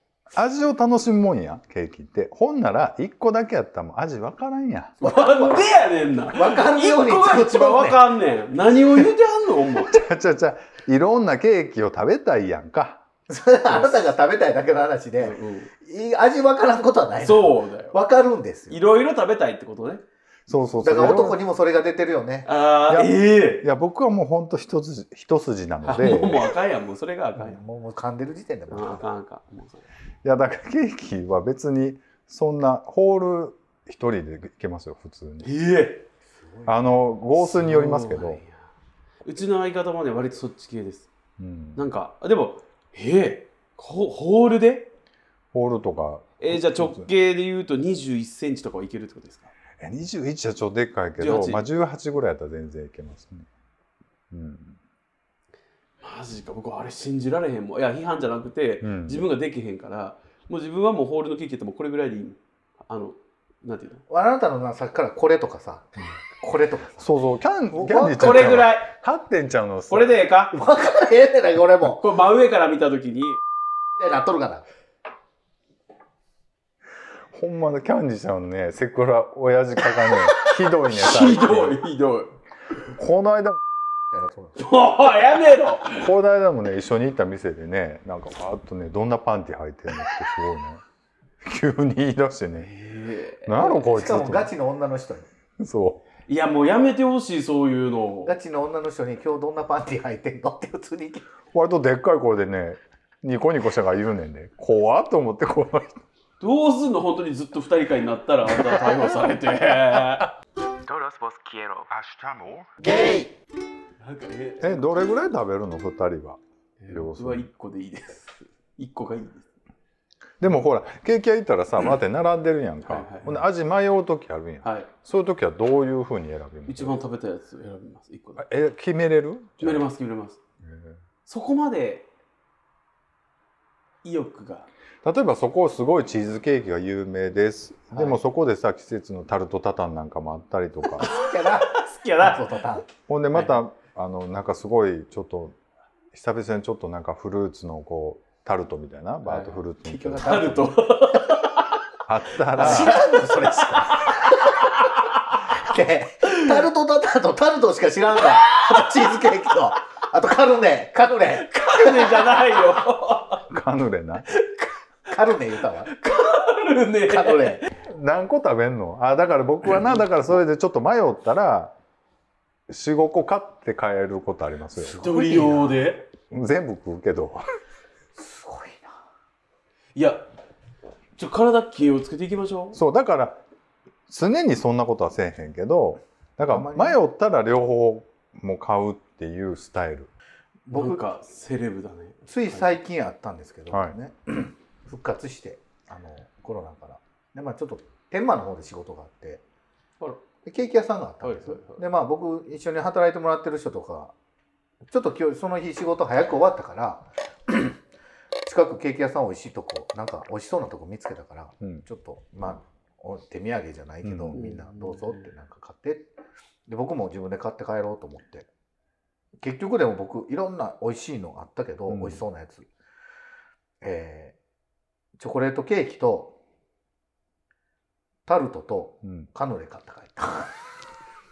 味を楽しむもんやケーキってほんなら1個だけやったらもう味わからんやんなんでやねんなわかん一ように個が一番わかんねん何を言うてはんのお 前ちゃうちゃうちゃういろんなケーキを食べたいやんかそれあなたが食べたいだけの話で、いい味わからんことはないのそうだよわかるんですいよろいろ食べたいってことねそうそうそだうから男いろいにもそれが出てるよねああいやろええいや僕はもうほんと一筋一筋なのあもうでもうあかんやんもうそれがあかんやんもうもう噛んでる時点でもああうかんあかんもうそれいやだからケーキは別にそんなホール一人でいけますよ普通にええあの号数によりますけそうどなんやうちの相方もね割とそっち系ですうんなんかでもええホホールでホールとかえー、じゃあ直径で言うと2 1センチとかはいけるってことですかえ21じゃちょっとでっかいけど18まあ、18ぐらいやったら全然いけますね、うん、マジか僕あれ信じられへんもんいや批判じゃなくて、うん自分ができへんからもう自分はもうホールのケーキやってもうこれぐらいでいいあのなんていうのあなたのなさっきからこれとかさこれとかさそうそうキャンキャンディーちゃんこれぐいらい8点ちゃうのこれでええか分からへんねんなこれもこれ真上から見た時にみたいになっとるからほんまのキャンディーちゃんのねセクラ親父化がねひ どいねひどいいひどいこの間もみたいなそうもうやめろこの間もね一緒に行った店でねなんかわーっとねどんなパンティ履いてるのってすごいね 急に言い出してねえ何やろこいしつかもガとチの女の人にそえいやもうやめてほしいそういうのガチの女の人に今日どんなパンティ履いてんのって普通に聞くう割とでっかい声でねニコニコしたから言うねんで怖っと思って怖いどうすんの本当にずっと二人会になったらあんた逮捕されてな Todos vos quiero. Estamos. ゲイんかええどれぐらい食べるの2人は僕は一個でいいです一個がいいですでもほらケーキ屋行ったらさ待って並んでるやんか、はいはいはいほんで味迷う時あるやん、はいそういう時はどういうふうに選びます一番食べたいやつを選びます一個であえ決めれる、決めれますす決めれますえそこまで意欲がー例えばそこすごいチーズケーキが有名です、はいでもそこでさ季節のタルトタタンなんかもあったりと かやな好きやそうたたんほんでまた、あのなんかすごいちょっと久々にちょっとなんかフルーツのこうタルトみたいなバートフルーツみたいな、タルトあった 知ららんのそれしかでタルトタタンとタルトしか知らんからあとチーズケーキとあとカルネカルネカルネじゃないよカヌレなカルネ言うたわカルネカル ネ何個食べんのあだから僕はなだからそれでちょっと迷ったら45個買って帰ることありますよ一人用で全部食うけどすごいないやちょ体気をつけていきましょうそうだから常にそんなことはせえへんけどだから迷ったら両方も買うっていうスタイル僕僕かセレブだねつい最近あったんですけど、はいね 復活してあのコロナからで、まあ、ちょっと天満の方で仕事があってあらでケーキ屋さんがあったんですよ、はいはいはいでまあ僕一緒に働いてもらってる人とかちょっと今日その日仕事早く終わったから 近くケーキ屋さん美味しいとこなんか美味しそうなとこ見つけたからうんちょっとまあお手土産じゃないけど、うんみんなどうぞってなんか買ってで僕も自分で買って帰ろうと思って結局でも僕いろんな美味しいのあったけど、うん美味しそうなやつえーチョコレートケーキとタルトとうんカヌレ買って帰った